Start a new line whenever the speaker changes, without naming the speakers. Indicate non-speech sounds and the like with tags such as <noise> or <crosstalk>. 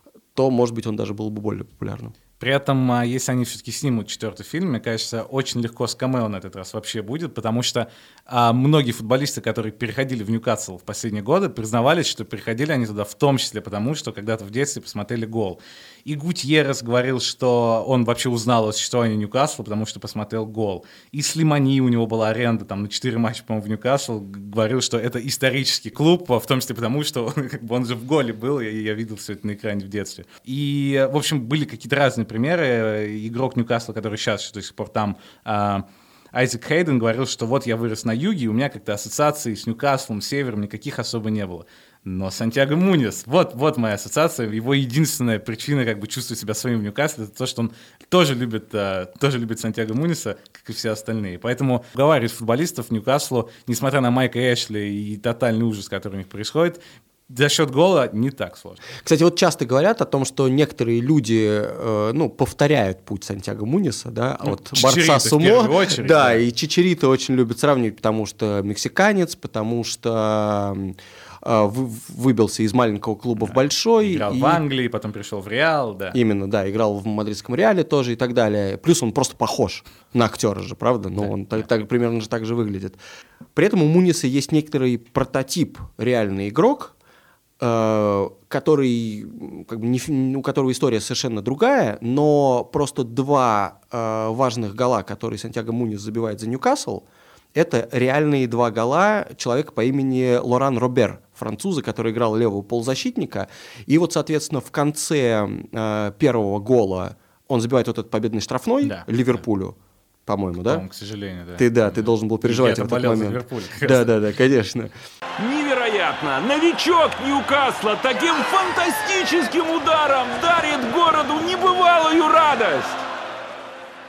то, может быть, он даже был бы более популярным.
При этом, а, если они все-таки снимут четвертый фильм, мне кажется, очень легко с камео на этот раз вообще будет, потому что а, многие футболисты, которые переходили в Ньюкасл в последние годы, признавались, что переходили они туда в том числе потому, что когда-то в детстве посмотрели гол. И Гутьеррес говорил, что он вообще узнал о существовании Ньюкасла, потому что посмотрел гол. И Слимани, у него была аренда там на 4 матча, по-моему, в Ньюкасл, говорил, что это исторический клуб, в том числе потому, что <laughs> как бы, он же в голе был, и я видел все это на экране в детстве. И, в общем, были какие-то разные примеры. Игрок Ньюкасла, который сейчас до сих пор там, а, Айзек Хейден говорил, что вот я вырос на юге, и у меня как-то ассоциации с Ньюкаслом, севером никаких особо не было. Но Сантьяго Мунис, вот, вот моя ассоциация, его единственная причина как бы чувствовать себя своим в Ньюкасле, это то, что он тоже любит, uh, тоже любит Сантьяго Муниса, как и все остальные. Поэтому уговаривать футболистов Ньюкаслу, несмотря на Майка Эшли и тотальный ужас, который у них происходит, за счет гола не так сложно.
Кстати, вот часто говорят о том, что некоторые люди, э, ну, повторяют путь Сантьяго Муниса, да, ну, вот борца с умо, очередь, да, да, и Чичерита очень любят сравнивать, потому что мексиканец, потому что э, выбился из маленького клуба да. в большой.
Играл и... в Англии, потом пришел в Реал, да.
Именно, да, играл в мадридском Реале тоже и так далее. Плюс он просто похож на актера же, правда? Ну, да, он да. Так, так, примерно же так же выглядит. При этом у Муниса есть некоторый прототип реальный игрок, э, который, как бы, не у которого история совершенно другая, но просто два э, важных гола, которые Сантьяго Мунис забивает за Ньюкасл, это реальные два гола человека по имени Лоран Робер, француза, который играл левого полузащитника. И вот, соответственно, в конце э, первого гола он забивает вот этот победный штрафной
Да,
Ливерпулю, по-моему, да?
По-моему, к сожалению, да.
Ты, да, ты должен был переживать
Я-то
в этот момент.
Ливерпуль.
Да, да, да, конечно.
Невероятно! Новичок Ньюкасла таким фантастическим ударом дарит городу небывалую радость!